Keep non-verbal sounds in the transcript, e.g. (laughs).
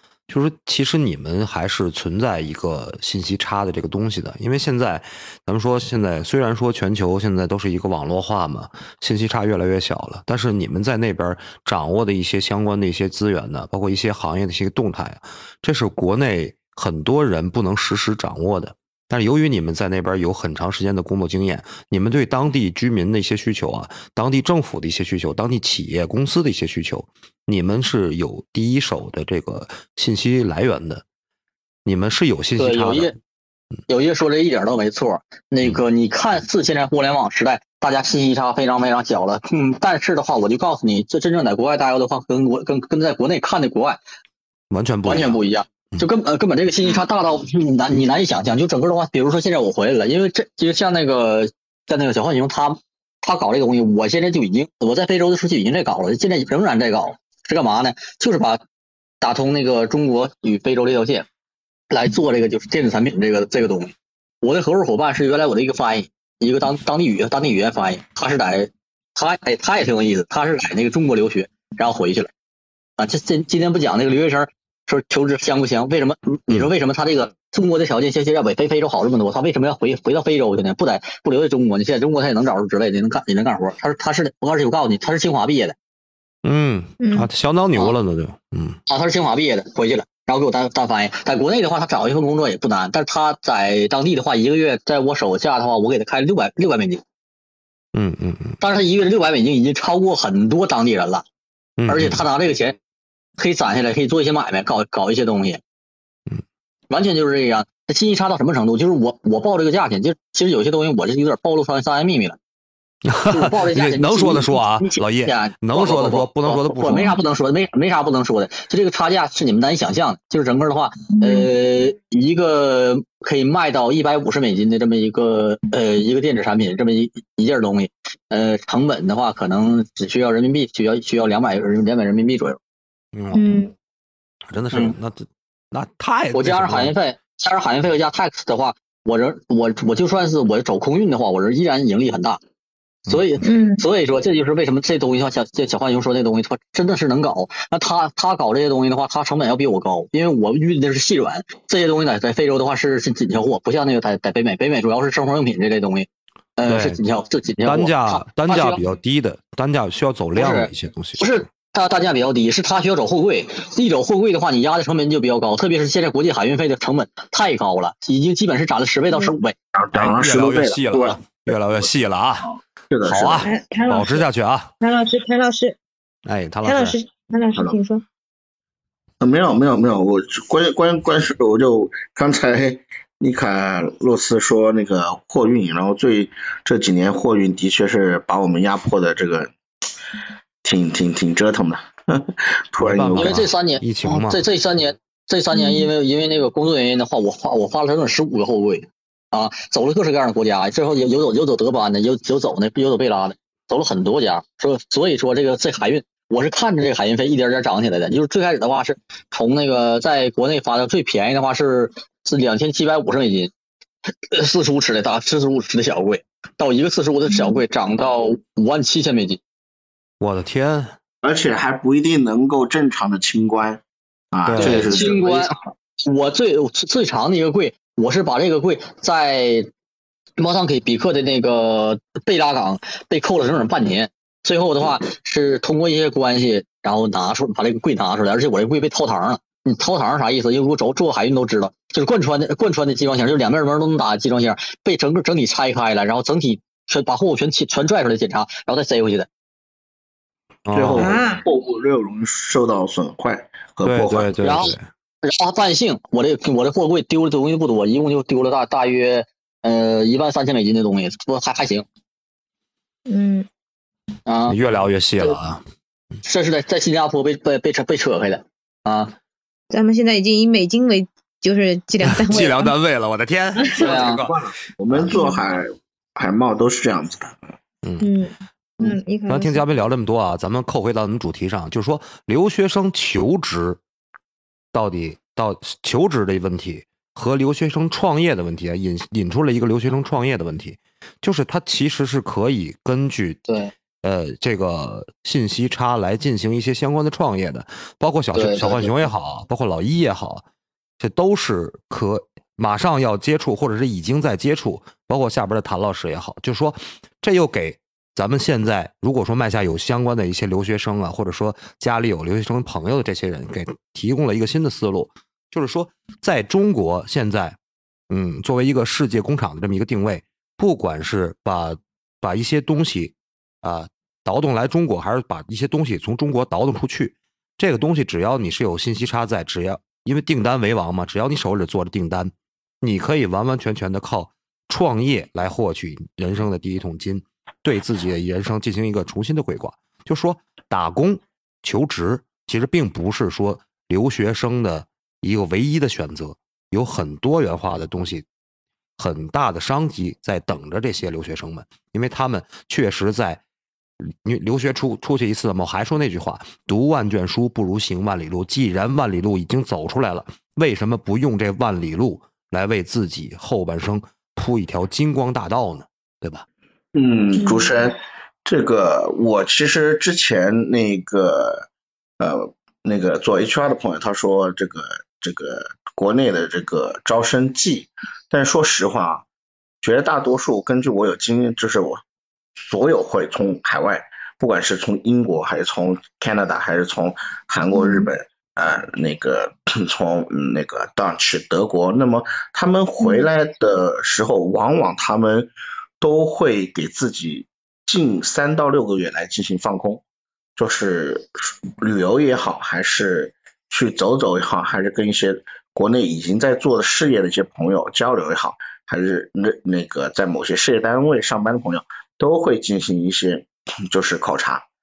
就是其实你们还是存在一个信息差的这个东西的，因为现在咱们说现在虽然说全球现在都是一个网络化嘛，信息差越来越小了，但是你们在那边掌握的一些相关的一些资源呢，包括一些行业的一些动态啊，这是国内很多人不能实时掌握的。但是由于你们在那边有很长时间的工作经验，你们对当地居民的一些需求啊，当地政府的一些需求，当地企业公司的一些需求，你们是有第一手的这个信息来源的，你们是有信息对，差的有一。有一说这一点都没错。那个你看似现在互联网时代，大家信息差非常非常小了，嗯，但是的话，我就告诉你，这真正在国外待着的话，跟国跟跟在国内看的国外完全不完全不一样，就根呃根本这个信息差大到你难你难以想象。就整个的话，比如说现在我回来了，因为这就像那个像那个小浣熊他他搞这个东西，我现在就已经我在非洲的时候就已经在搞了，现在仍然在搞，是干嘛呢？就是把打通那个中国与非洲这条线，来做这个就是电子产品这个这个东西。我的合作伙伴是原来我的一个翻译，一个当当地语当地语言翻译，他是在他哎他也挺有意思，他是在那个中国留学，然后回去了啊。这这今天不讲那个留学生说求职香不香？为什么？你说为什么他这个中国的条件相较比非非洲好这么多？他为什么要回回到非洲去呢？不在不留在中国呢？现在中国他也能找着之类的，也能干也能干活。他是他是而且我告诉你，他是清华毕业的。嗯啊，相当牛了，那就嗯啊，他是清华毕业的，回去了，然后给我当当翻译。在国内的话，他找一份工作也不难，但是他在当地的话，一个月在我手下的话，我给他开了六百六百美金。嗯嗯嗯，但是他一个月六百美金已经超过很多当地人了，嗯而且他拿这个钱可以攒下来，可以做一些买卖，搞搞一些东西。嗯，完全就是这样。那信息差到什么程度？就是我我报这个价钱，就其实有些东西我是有点暴露商商业秘密了。(laughs) 我报这价钱，能说的说啊，老叶，能说的说，不能说的不说。我没啥不能说的，没没啥不能说的。就这个差价是你们难以想象的。就是整个的话，呃，一个可以卖到一百五十美金的这么一个呃一个电子产品，这么一一件东西，呃，成本的话可能只需要人民币需要需要两百两百人民币左右。嗯，嗯，真的是嗯那这那太我加上海运费，加上海运费和加 tax 的话，我人我我就算是我走空运的话，我人依然盈利很大。所以，嗯所以说这就是为什么这东西像小这小浣熊说这东西，他真的是能搞。那他他搞这些东西的话，他成本要比我高，因为我运的是细软，这些东西在在非洲的话是是紧俏货，不像那个在在北美，北美主要是生活用品这类东西，呃是紧俏，这紧俏货。单价单价比较低的，单价需要走量的一些东西。不是它单价比较低，是他需要走货柜。一走货柜的话，你压的成本就比较高，特别是现在国际海运费的成本太高了，已经基本是涨了十倍到十五倍。涨了十多倍了啊，越来越细了啊。是的，好啊保持，下去啊！谭老师，谭老师，哎，谭谭老老师，谭老师，请说。呃没有没有没有，我关关关是我就刚才 (laughs) 尼卡洛斯说那个货运，然后最这几年货运的确是把我们压迫的这个挺挺挺折腾的，(laughs) 突然因为这三年，疫情嘛这这三年，这三年因为因为那个工作原因的话，我花我花了整整十五个货柜啊，走了各式各样的国家，最后有有走有走德班的，有有走那有走贝拉的，走了很多家，说所以说这个这海运，我是看着这个海运费一点点涨起来的，就是最开始的话是从那个在国内发的最便宜的话是是两千七百五十美金，四十五尺的大四十五尺的小柜，到一个四十五的小柜涨到五万七千美金。我的天，而且还不一定能够正常的清关啊，对这个是清关，我最最长的一个柜，我是把这个柜在莫桑给比克的那个贝拉港被扣了整整半年，最后的话是通过一些关系，然后拿出把这个柜拿出来，而且我这柜被掏膛了。你掏膛是啥意思？因为我走做海运都知道，就是贯穿的贯穿的集装箱，就是两面门都能打的集装箱，被整个整体拆开了，然后整体全把货物全全拽出来检查，然后再塞回去的。最后货物又容易受到损坏和破坏对。对然后，然后万幸，我这我这货柜丢的东西不多，一共就丢了大大约呃一万三千美金的东西，不还还行嗯，啊。越聊越细了啊！这是在在新加坡被被被扯被扯开的啊，咱们现在已经以美金为就是计量单位了。计量单位了，我的天！对啊我们做海海贸都是这样子的。嗯嗯，刚听嘉宾聊这么多啊，咱们扣回到咱们主题上，就是说留学生求职到底到求职的问题和留学生创业的问题啊，引引出了一个留学生创业的问题，就是他其实是可以根据对。呃这个信息差来进行一些相关的创业的，包括小小浣熊也好，包括老一也好，这都是可马上要接触，或者是已经在接触，包括下边的谭老师也好，就是说这又给咱们现在如果说麦下有相关的一些留学生啊，或者说家里有留学生朋友的这些人，给提供了一个新的思路，就是说在中国现在，嗯，作为一个世界工厂的这么一个定位，不管是把把一些东西啊倒腾来中国，还是把一些东西从中国倒腾出去，这个东西只要你是有信息差在，只要因为订单为王嘛，只要你手里做着订单，你可以完完全全的靠创业来获取人生的第一桶金，对自己的人生进行一个重新的规划。就说打工求职，其实并不是说留学生的一个唯一的选择，有很多元化的东西，很大的商机在等着这些留学生们，因为他们确实在。你留学出出去一次，我还说那句话：读万卷书不如行万里路。既然万里路已经走出来了，为什么不用这万里路来为自己后半生铺一条金光大道呢？对吧？嗯，主持人，这个我其实之前那个呃那个做 HR 的朋友他说这个这个国内的这个招生季，但是说实话啊，绝大多数根据我有经验，就是我。所有会从海外，不管是从英国还是从 Canada 还是从韩国、日本，呃，那个从那个 Dutch 德国，那么他们回来的时候，往往他们都会给自己近三到六个月来进行放空，就是旅游也好，还是去走走也好，还是跟一些国内已经在做事业的一些朋友交流也好，还是那那个在某些事业单位上班的朋友。都会进行一些就是考察，